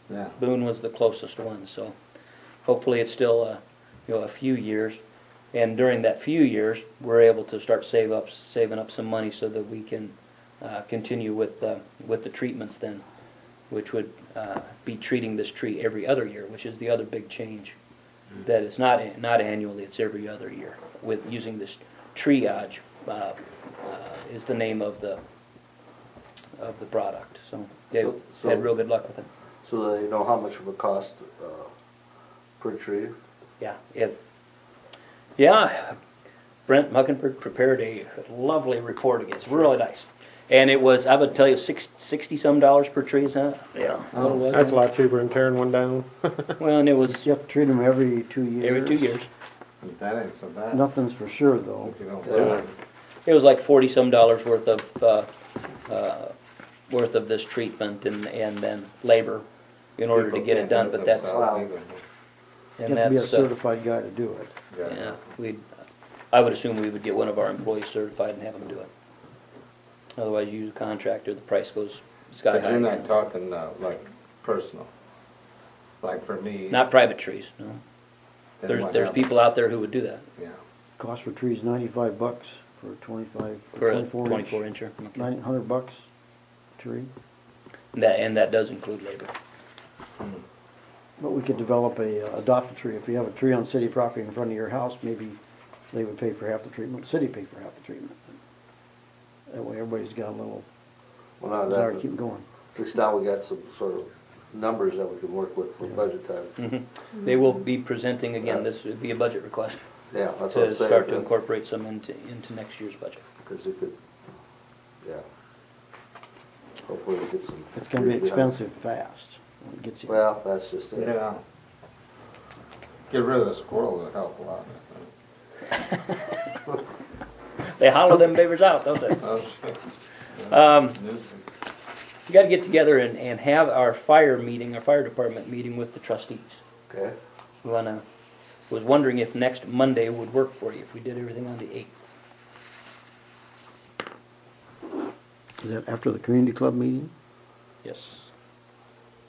Yeah. Boone was the closest one, so hopefully it's still, uh, you know, a few years. And during that few years, we're able to start save up, saving up some money so that we can, uh, continue with, uh, with the treatments then, which would, uh, be treating this tree every other year, which is the other big change. Mm-hmm. That it's not, not annually, it's every other year with using this triage, uh, uh, is the name of the, of the product. So they So- so- had real good luck with it. So they know how much it would cost uh, per tree. Yeah, it, yeah, Brent Muckenberg prepared a lovely report against, really nice. And it was, I would tell you, six, sixty-some dollars per tree, is that? Yeah. Oh, That's a lot cheaper than tearing one down. Well, and it was You have to treat them every two years. every two years. That ain't so bad. Nothing's for sure, though. If you don't Yeah. live It was like forty-some dollars worth of, uh, uh, worth of this treatment and, and then labor in order to People get it can't done, do it but that's, themselves Wow. either. You and have to be a that's, uh, certified guy to do it. yeah, we, I would assume we would get one of our employees certified and have them do it. Otherwise, you use a contractor, the price goes sky high. But you're not talking, uh, like, personal, like for me. Not private trees, no. then There's, what there's happened? people out there who would do that Yeah, Cost for trees ninety-five bucks for twenty-five, for a twenty-four inch. twenty-four incher. Okay. Nine hundred bucks tree. And that, and that does include labor. Hmm. But we could develop a, uh, adopt a tree. If you have a tree on city property in front of your house, maybe they would pay for half the treatment, the city pay for half the treatment. That way everybody's got a little Well, not desire to that, keep but going. at least now we got some sort of numbers that we can work with for budget Mm. time. Mm-hmm. They will be presenting again, this would be a budget request Yeah, that's what to I'm start to saying, incorporate some into, into next year's budget. because we could, yeah. Hopefully we get some. It's gonna be trees behind. expensive fast. when it gets here. Well, that's just it. yeah. Get rid of the squirrel would help a lot, I think. They hollow them beavers out, don't they? Oh, shit. Um, Nuisance. we gotta get together and, and have our fire meeting, our fire department meeting with the trustees. Okay, We wanna, was wondering if next Monday would work for you, if we did everything on the eighth. Is that after the community club meeting? Yes,